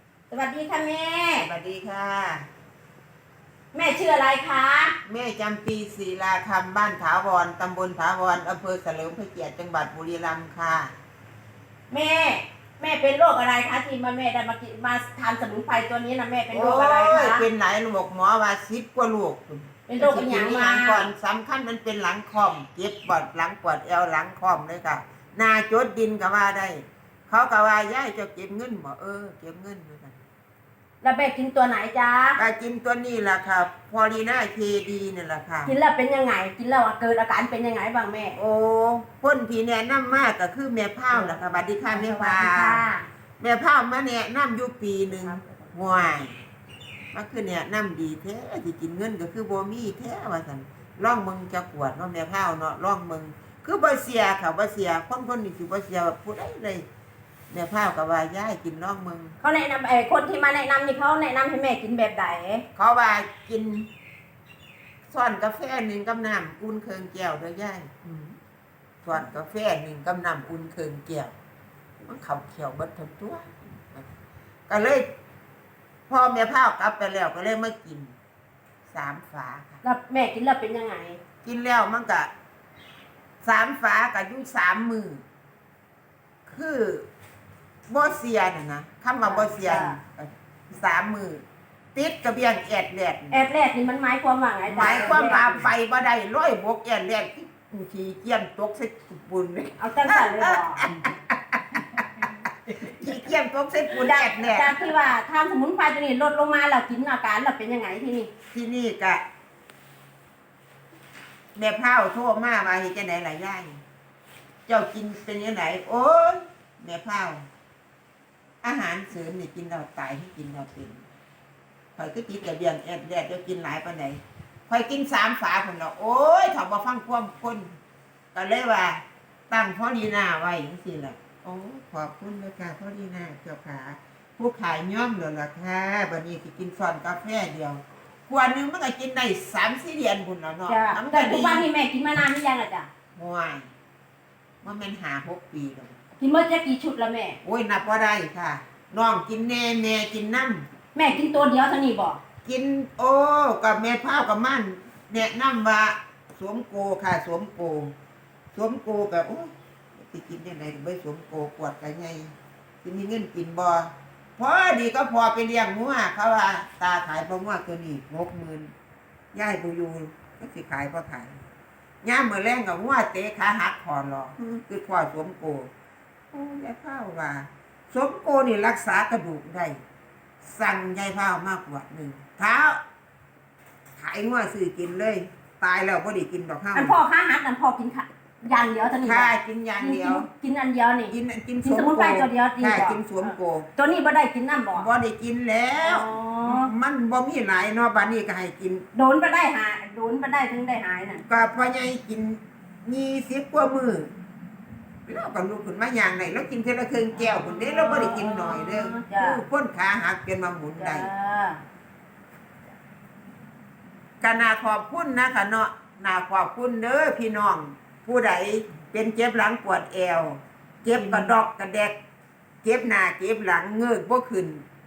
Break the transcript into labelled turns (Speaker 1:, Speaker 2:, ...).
Speaker 1: สวัสดีค่ะแม่
Speaker 2: สวัสดีค่ะ
Speaker 1: แม่ชื่ออะไรคะ
Speaker 2: แม่จำปีศรีลาคำบ้านถาวรตำบลถาวรอำเภอเสลิมพระเกียรติจังหวัดบุรีรัมย์ค่ะ
Speaker 1: แม่ แม่เป็นโรคอะไรคะที่มาแม่ได้มากินมาทานสมุนไพรตัวนี้นะแม่เป็นโร
Speaker 2: โอ้
Speaker 1: คอะไร
Speaker 2: ย
Speaker 1: คะ
Speaker 2: เป็นหลายโรคหมอว่าสิบกว่าโรค
Speaker 1: เป็นโรคเป็นหยัง
Speaker 2: สิ
Speaker 1: มา
Speaker 2: ก่อนสำคัญมันเป็นหลังคอมเจ็บปวดหลังปวดเอวหลังคอมเลยค่ะห นาจดดินก็ว่าได้ เขาก็ว่าย่ายเจะเก็บเงินบ่เออ เก็บเงินด้วยกัน
Speaker 1: แล้วแม่กินตัวไหนจ๊ะ
Speaker 2: ก็กินตัวนี้แหละค่ะ พอลีน่าเคดีนี่แหละค่ะ
Speaker 1: กินแล้วเป็นยังไง กินแล้วเกิดอาการเป็นยังไงบ้างแม่
Speaker 2: โอ้พ้นผีแนะนำมากก็คือแม่พ้าวแหละค่ะสวัสดีค่ะแม่
Speaker 1: สวั
Speaker 2: พ้า
Speaker 1: สดีค่ะ
Speaker 2: แม่พ้าวมาแนะนำอยู่ปีหนึ่งห่วยมันคือแนะนำดีแท้ที่กินเงินก็คือบ่มีแท้ว่าซั่นล่องมึงจะกวดเนาะแม่พ้าวเนาะล่องมึง คือบ่เสียค่ะบ่เสียคนคนนี้สิบ่เสียว่าผู้ใดเลยแม่พ้าวก็ว่าย้ายกินล่องมึง
Speaker 1: เขาแนะนำไอ้คนที่มาแนะนำนี่เขาแนะนำให้แม่กินแบบไหน
Speaker 2: เขาว่ากินซ่อนกาแฟหนึ่งกับน้ำอุ่นเคืองแก้วเด้อย่ายอืมซ่อนกาแฟหนึ่งกับน้ำอุ่นเคืองแก้วมันเขาเขียวเบิดทั้งตัว ก็เลยพ่อแม่พาวกลับไปแล้วก็เลยมากินสามฝาค่ะ
Speaker 1: แล้วแม่กินแล้วเป็นยังไง
Speaker 2: กินแล้วมันก็ สามฝากับยุ่สามมือ คือบ่เสียน่ะนะคำว่าบ่เสียน่ะสามมือ ติดกระเบียงแอดแดด
Speaker 1: แอดแรกนี่มันหมายความว่าไง
Speaker 2: หมายความว่าไฟบ่ได้ร้อยบกแอดแดดขี่เกียนตกใส่ปุนเลย
Speaker 1: เอาจังสันเลยเหรอ
Speaker 2: ขี่เกียนตกใส่ปุน
Speaker 1: จาก
Speaker 2: แอดแดด
Speaker 1: จากที่ว่าทานสมุนไพรตัวนี้ลดลงมาแล้วกินอาการแล้วเป็นยังไงที่นี่
Speaker 2: ที่นี่กะ แม่พ้าโทรมาว่าเฮ็ดจังได๋ล่ะยายเจ้ากินเป็นยังไงโอ้ยแม่พ้าอาหารเสริมนี่กินเราตายที่กินเราเป็นข่อยก็ติดกระเบียงแอดแดดเดี๋ยวกินหลายปานใดข่อยกินสามฝาพุ่นเนาะโอ้ยถ้าบ่ฟังความคนก็เลยว่า ตั้งพ่อดีนาไว้จังซี่ล่ะโอ้ขอบคุณเลยค่ะพ่อดีนาเจ้าขาผู้ขายย่อมแล้วล่ะค่ะบัดนี้สิกินซ้อนกาแฟเดียว ขวดหนึงมันก็กินได้สามสี่เดือนพุ่นแล้วเนาะ
Speaker 1: จ้ะ
Speaker 2: น้ำ
Speaker 1: แต่
Speaker 2: ก็
Speaker 1: ทุ
Speaker 2: ดี
Speaker 1: กวันนี้แม่กินมานานหรือยังอะจ๊ะ
Speaker 2: ห่วยมันเป็นหาหกปีแล้ว
Speaker 1: กินเมื่อจะกี่ชุดแล้วแม่
Speaker 2: โอ้ยนับว่าได้ค่ะน้องกินแน่แม่กินน้
Speaker 1: แม่กินตัวเดียวเท่านี้บอกำ
Speaker 2: กินโอ้กับแม่พ้าวกับมันแนะนำว่าสวมโกค่ะ สวมโก สวมโกกับโอ้ยสิกินยังไงไม่สวมโกปวดกันไงสิมีเงินกินบ่ พอดีก็พอไปเลี้ยงงัวเขาว่าตาขายปลางัวตัวนี้หกหมื่นย่ายปูยูก็สิขายพอขายย่ามมือแรงกับงัวเตะขาหักคอหรอคือพ่อสมโกโอ้ยายพ้าวว่าสมโกนี่รักษากระดูกได้สั่งยายพ้าวมากกว่าหนึ่งเท้าขายงัวซื้อกินเลย ตายแล้วพอดีกินดอกข้าว
Speaker 1: อันพ่อค้าหักอันพ่อกินค่ะ อย่างเดียวเท่านี้บ
Speaker 2: ค่ะ
Speaker 1: อก
Speaker 2: กินอย่างเดียว
Speaker 1: กินอันเดียวนี่
Speaker 2: กินกิน
Speaker 1: กินสมุนไพรตัวเดียวดี
Speaker 2: ค่ะ
Speaker 1: กว่า
Speaker 2: กินสวมโก
Speaker 1: ตัวนี้บ่ได้กินน้ำบอก
Speaker 2: บ่ได้กินแล้ว
Speaker 1: อ๋อ
Speaker 2: มันบ่มีหลายเนาะบัดนี้ก็ให้กิน
Speaker 1: โดนไปได้หายโดนไปได้ถึงได้หายน่ะ
Speaker 2: ก็พ่อใหญ่กิน20กว่ามื้อแล้วก็ลุกขึ้นมาอย่างไหนแล้วกินเท่าละครึ่งแก้วคนนี้เราบ่ได้กินหน่อยเด้อ
Speaker 1: จ้ะ
Speaker 2: ผู้คนขาหักเป็นมาหมุนได้
Speaker 1: จ้า
Speaker 2: ก็นาขอบคุณนะคะเนาะนาขอบคุณเด้อพี่น้อง ผู้ใดเป็นเจ็บหลังปวดแอว เจ็บกระดอกกระแดก เจ็บหน้าเจ็บหลังเงือกบ่ขึ้น